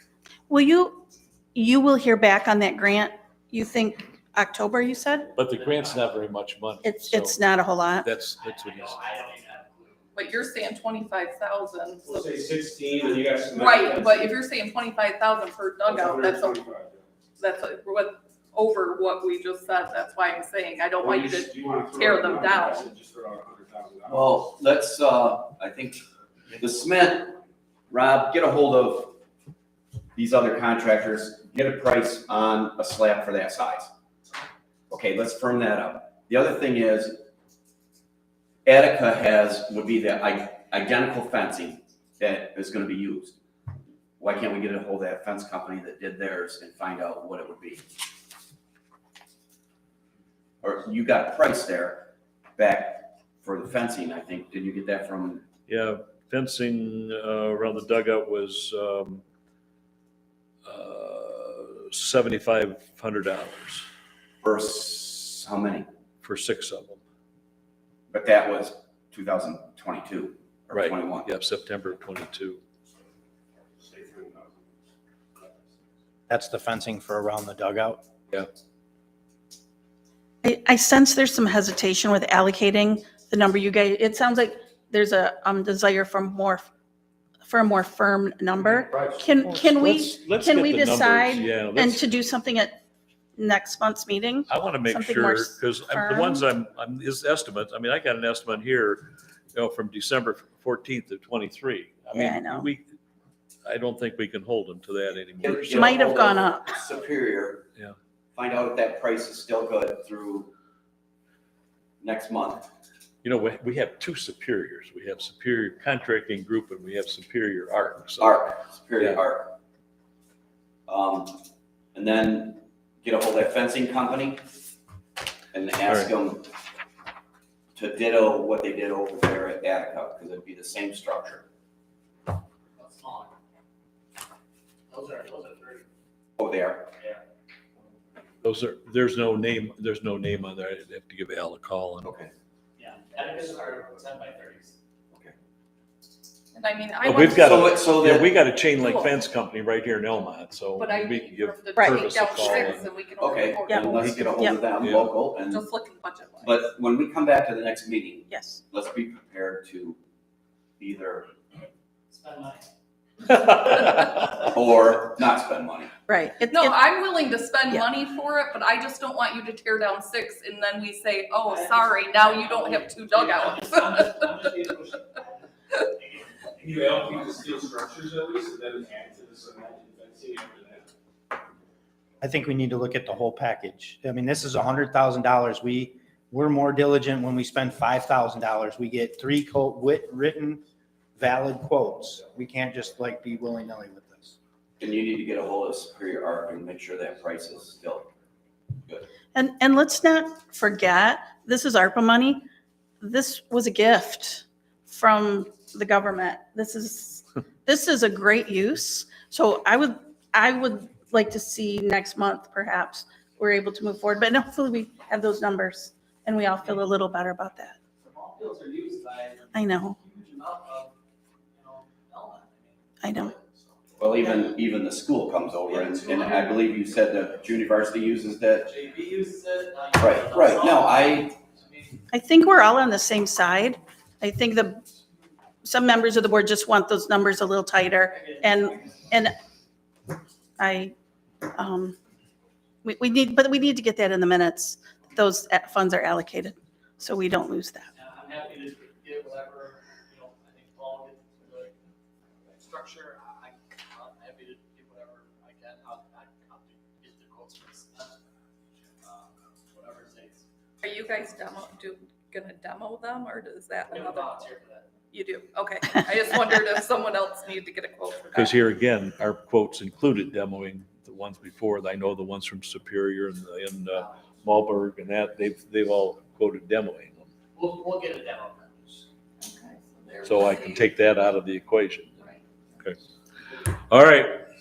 Will you, you will hear back on that grant, you think October, you said? But the grant's not very much money. It's, so it's not a whole lot. That's, that's what he's, But you're saying twenty-five thousand, We'll say sixteen, and you got some. right, but if you're saying twenty-five thousand per dugout, that's, a- 125, yeah. that's a- what, over what we just said, that's why I'm saying, I don't Or want you to, just- you wanna throw tear out them numbers, down. I said just throw out $100,000. Well, let's, uh, I think the Smith, Rob, get a hold of these other contractors, get a price on a slab for that size. Okay, let's firm that up. The other thing is Attica has, would be the i- identical fencing that is gonna be used. Why can't we get a hold of that fence company that did theirs and find out what it would be? Or you got a price there back for the fencing, I think. Did you get that from, yeah, fencing uh, around the dugout was um, uh, $7,500 for s- how many? for six of them. But that was 2022 or Right. 21. Yeah, September of 22. Say $10,000. That's the fencing for around the dugout? I, I sense there's some hesitation with allocating the number you gave. It sounds like there's a, um, desire for more, for a more firm number. Right. Can, can we, Let's- let's can get we the numbers, decide Yeah, and let's- to do something at next month's meeting? I want to make something more sure, because the firm? ones I'm, I'm, his estimates, I mean, I got an estimate here, you know, from December 14th of 23. I Yeah, I know. mean, we, I don't think we can hold him to that anymore. Get- so- get Might have ahold gone of up. Superior. Yeah. Find out if that price is still good through next month. You know, we, we have two superiors. We have Superior Contracting Group and we have Superior Art. so- Art, Yeah. Superior Art. Um, and then get ahold of that fencing company and ask them to ditto what they did over there at Attica, because it'd be the same structure. Those are, those are three. Oh, they are. Those are, there's no name, there's no name on there. I'd have to give Al a call and. Okay. Yeah, Atticus are ten by thirties. and I mean, I But want. we've got, So a- it- so yeah, that- we got a chain link fence company right here in Elmont, so But I we need can give, room to Right. take Purvis a down call six and- and we can only Okay, afford then one. let's get a hold of them Yeah. local and, Just look at budget line. but when we come back to the next meeting, Yes. let's be prepared to either, Spend money. or not spend money. Right. It- No, it- I'm willing to spend Yeah. money for it, but I just don't want you to tear down six and then we say, oh, I sorry, now you don't have two dugouts. I'm just- I'm just being pushy. Can you allocate the steel structures at least, and then add to this imagined fencing after that? I think we need to look at the whole package. I mean, this is a hundred thousand dollars. We, we're more diligent when we spend five thousand dollars. We get three quote, wit, written, valid quotes. We can't just like be willy-nilly with this. And you need to get a hold of Superior Art and make sure that price is still. And, and let's not forget, this is ARPA money. This was a gift from the government. This is, this is a great use. So I would, I would like to see next month perhaps we're able to move forward, but hopefully we have those numbers and we all feel a little better about that. The ball fields are used by a I know, huge amount of, you know, Belmont. I mean, know. Well, even, even the school comes over and, and I believe you said the junior varsity uses that. JV uses it. now you have Right, it on right. No, softball. I, I mean, I think we're all on the same side. I think the, some members of the board just want those numbers a little tighter. I mean, And- I, um, we, we need, but we need to get that in the minutes. Those uh, funds are allocated, so we don't lose that. Yeah, I'm happy to get whatever, you know, I think Paul gets into the structure, I, I'm happy to get whatever I can, I'll, I'll get the quotes for this. um, Whatever it takes. Are you guys demo, do, gonna demo them or is that We have a another? volunteer for that. You do, okay. I just wondered if someone else needed to get a quote for that. Because here again, our quotes included demoing the ones before. I know the ones from Superior and, the- and uh, Malberg and that, they've, they've all quoted demoing them. We'll, we'll get a demo. There So we'll I can see. take that out of the equation. Right. Okay. All right.